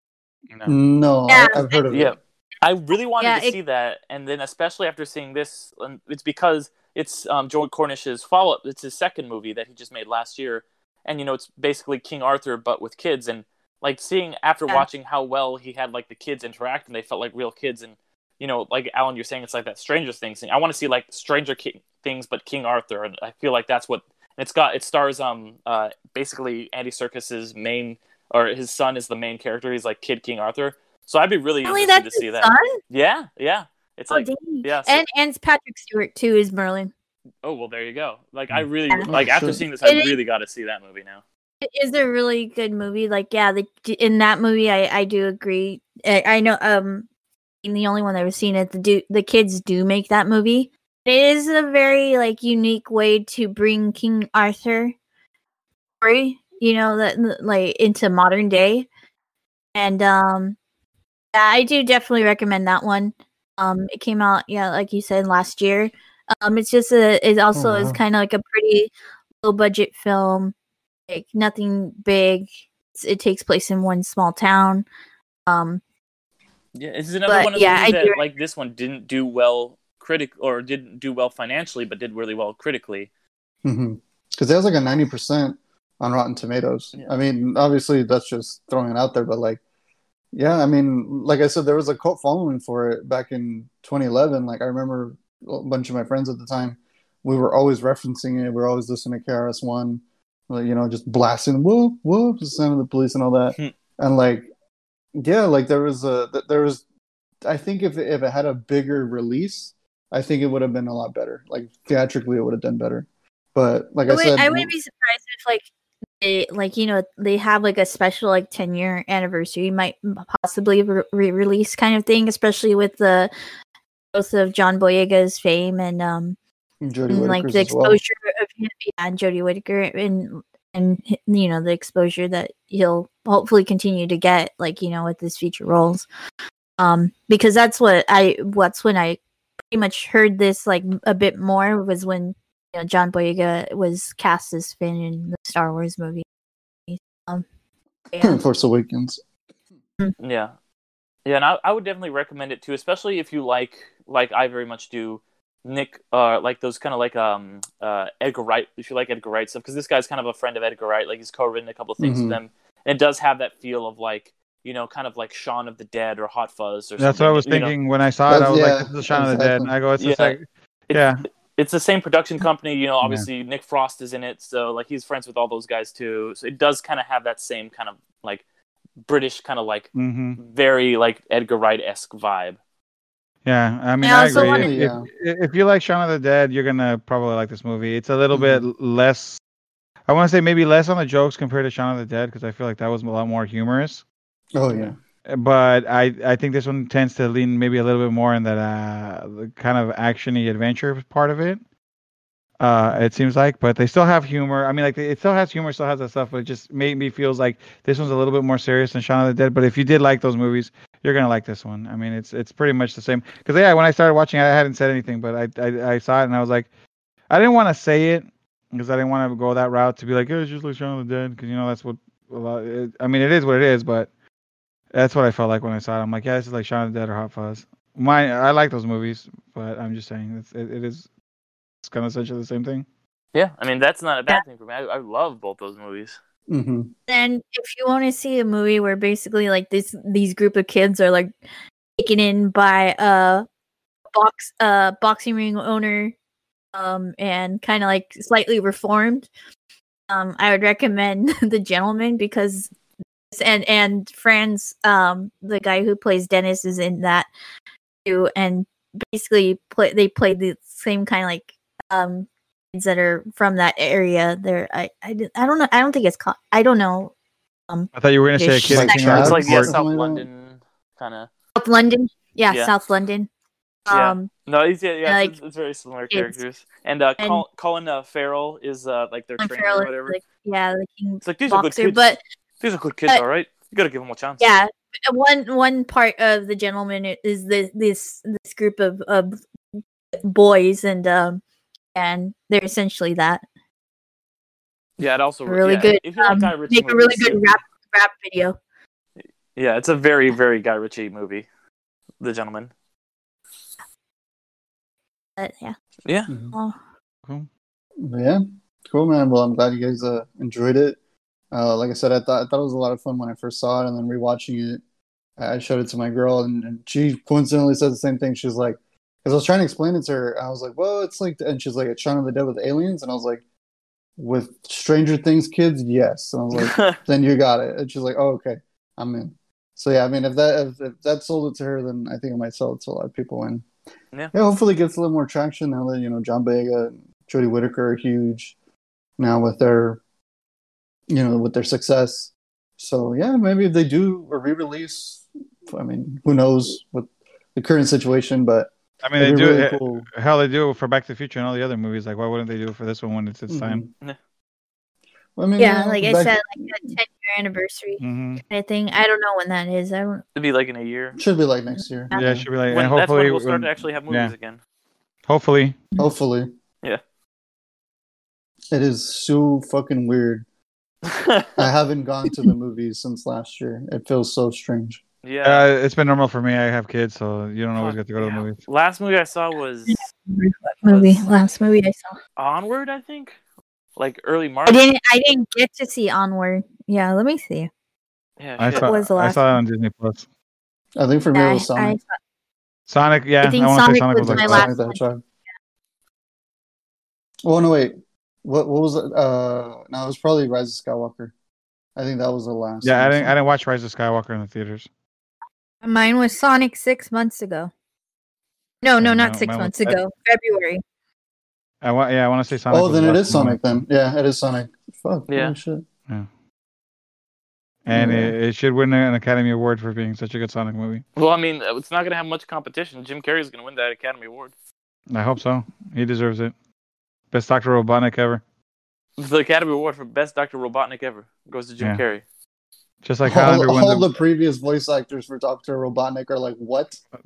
No. No, Yeah. I, I've heard of Yeah, it. I really wanted Yeah, to it- see that, and then especially after seeing this, it's because it's um, Joe Cornish's follow-up. It's his second movie that he just made last year, and you know it's basically King Arthur but with kids, and like seeing after Yeah. watching how well he had like the kids interact and they felt like real kids, and you know like Alan, you're saying it's like that Stranger Things thing. I want to see like Stranger Ki- Things but King Arthur, and I feel like that's what it's got. It stars um uh basically Andy Serkis's main or his son is the main character. He's like Kid King Arthur. So I'd be really Really, interested that's to see his that. son? Yeah, yeah. It's Oh, like, dang. yeah, so- and and Patrick Stewart too is Merlin. oh well, there you go. Like I really Yeah. like Oh, after shit. seeing this, I It is- really got to see that movie now. It is a really good movie. Like, yeah, the, in that movie, I I do agree. I, I know. Um, I'm the only one that was seen it. The do the kids do make that movie. It is a very like unique way to bring King Arthur story, you know, that like into modern day. And um, yeah, I do definitely recommend that one. Um, it came out, yeah, like you said, last year. Um, it's just a. It also is wow. kind of like a pretty low budget film like nothing big. It's, it takes place in one small town. Um, Yeah, this is another But, one of yeah, the that do- like this one didn't do well critic or didn't do well financially, but did really well critically. Because it has like a ninety percent on Rotten Tomatoes. Yeah. I mean, obviously that's just throwing it out there, but like, yeah, I mean, like I said, there was a cult following for it back in 2011. Like I remember a bunch of my friends at the time, we were always referencing it. We were always listening to KRS One, like, you know, just blasting whoop whoop, the sound of the police and all that, Hmm. and like, yeah, like there was a there was, I think if it, if it had a bigger release, I think it would have been a lot better. Like theatrically, it would have done better. But like I, I, would, said, I wouldn't be surprised if like they like you know they have like a special like 10 year anniversary might possibly re- re-release kind of thing especially with the growth of john boyega's fame and um and, like the as well. exposure of him yeah, and jodie whittaker and and you know the exposure that he'll hopefully continue to get like you know with his future roles um because that's what i what's when i pretty much heard this like a bit more was when you know john boyega was cast as finn in the star wars movie um yeah. Force Awakens. Yeah, yeah, and I, I would definitely recommend it too, especially if you like like I very much do Nick, uh, like those kind of like um uh Edgar Wright. If you like Edgar Wright stuff, because this guy's kind of a friend of Edgar Wright. Like he's co-written a couple of things Mhm. with them, and it does have that feel of like you know, kind of like Shaun of the Dead or Hot Fuzz or That's something. what I was you know. thinking when I saw it. I was yeah, like, "This is Shaun of the Dead." And I go, "It's Yeah. just like, It- yeah, it's the same production company, you know. Obviously, Nick Frost is in it, so like he's friends with all those guys too. So it does kind of have that same kind of like British kind of like hmm very like Edgar Wright esque vibe. yeah." I mean, I I, agree. wanted- If, Yeah. if, if you like Shaun of the Dead, you're gonna probably like this movie. It's a little Mhm. bit less. I want to say maybe less on the jokes compared to Shaun of the Dead because I feel like that was a lot more humorous. Oh yeah. But I I think this one tends to lean maybe a little bit more in that uh kind of actiony adventure part of it. Uh, it seems like, but they still have humor. I mean, like it still has humor, still has that stuff, but it just made me feels like this one's a little bit more serious than Shaun of the Dead. But if you did like those movies, you're gonna like this one. I mean, it's it's pretty much the same. Because yeah, when I started watching, it I hadn't said anything, but I I, I saw it and I was like, I didn't want to say it because I didn't want to go that route to be like, oh, it's just like Shaun of the Dead, because you know that's what a lot. It, I mean, it is what it is, but that's what I felt like when I saw it. I'm like, yeah, this is like Shaun of the Dead or Hot Fuzz. My, I like those movies, but I'm just saying it's, it, it is, it's kind of essentially the same thing. Yeah, I mean that's not a bad thing for me. I, I love both those movies. hmm And if you want to see a movie where basically like this these group of kids are like taken in by a box uh boxing ring owner um and kind of like slightly reformed um i would recommend the gentleman because and and friends um the guy who plays dennis is in that too and basically play they played the same kind of like um kids that are from that area they're i i, I don't know i don't think it's called i don't know I thought you were gonna say a kid Like King It's Arthur like yeah, South something? London kind of. south london yeah, Yeah. south london Yeah. um No, he's, yeah, yeah, like, it's, it's very similar characters. And uh, And- Col- Colin uh, Farrell is uh, like their Colin trainer Farrell or whatever. like, yeah the king it's like these are good kids. but these are good kids, but- all right. You gotta give them a chance. yeah one one part of the gentleman is the this this group of of boys and um and they're essentially that yeah. It also really yeah, good If you like um, Guy Ritchie make a really movies, good rap rap video Yeah, it's a very very Guy Ritchie movie. The Gentleman. but yeah Yeah. Mhm. oh, Cool. Yeah, cool, man. Well, I'm glad you guys uh, enjoyed it. Uh, like I said, I thought I thought it was a lot of fun when I first saw it, and then rewatching it, I showed it to my girl, and, and she coincidentally said the same thing. She's like, because I was trying to explain it to her, I was like, well, it's like, and she's like, it's Shaun of the Dead with aliens, and I was like, with Stranger Things kids, yes. And I was like, then you got it. And she's like, oh, okay, I'm in. So yeah, I mean, if that if, if that sold it to her, then I think I might sell it to a lot of people. And Yeah. hopefully it gets a little more traction now that you know John Boyega, and Jodie Whittaker are huge now with their, you know, with their success. So yeah, maybe if they do a re-release, I mean, who knows with the current situation, but I mean, they do really it. cool. Hell, they do it for Back to the Future and all the other movies. Like, why wouldn't they do it for this one when it's its time? Mhm. Yeah. Well, I mean, yeah you know, like i said like a 10 year anniversary hmm kind of thing i don't know when that is i don't It'd be like in a year. should be like next year. Yeah. Yeah, it should be like, When, and that's when hopefully, we'll start when- to actually have movies yeah. again. hopefully, Hopefully. Yeah. It is so fucking weird. I haven't gone to the movies since last year. It feels so strange. yeah. uh, it's been normal for me. I have kids, so you don't always get to go to the movies. Last movie I saw was movie Was- last movie i saw Onward, I think. Like early March. i didn't i didn't get to see onward yeah let me see Yeah, I shit. saw, was the last I saw it on Disney Plus. I think for me Yeah, it was I, I, Sonic. Sonic, yeah, I, think want to say Sonic Sonic was was like my that. last Sonic the one. Hedgehog. Oh no, wait. What what was it? Uh, no, it was probably Rise of Skywalker. I think that was the last. Yeah, I one. didn't. I didn't watch Rise of Skywalker in the theaters. mine was sonic six months ago no no not mine- six mine was months Ed- ago february I want. Yeah, I want to say Sonic. Oh, then it is it last. Sonic. Then yeah, it is Sonic. Fuck. Yeah. holy shit. and Yeah. it, it should win an Academy Award for being such a good Sonic movie. Well, I mean, it's not gonna have much competition. Jim Carrey's gonna win that Academy Award. I hope so. He deserves it. Best Doctor Robotnik ever. The Academy Award for Best Doctor Robotnik ever goes to Jim Yeah. Carrey. Just like all, all the, the previous voice actors for Doctor Robotnik are like, what?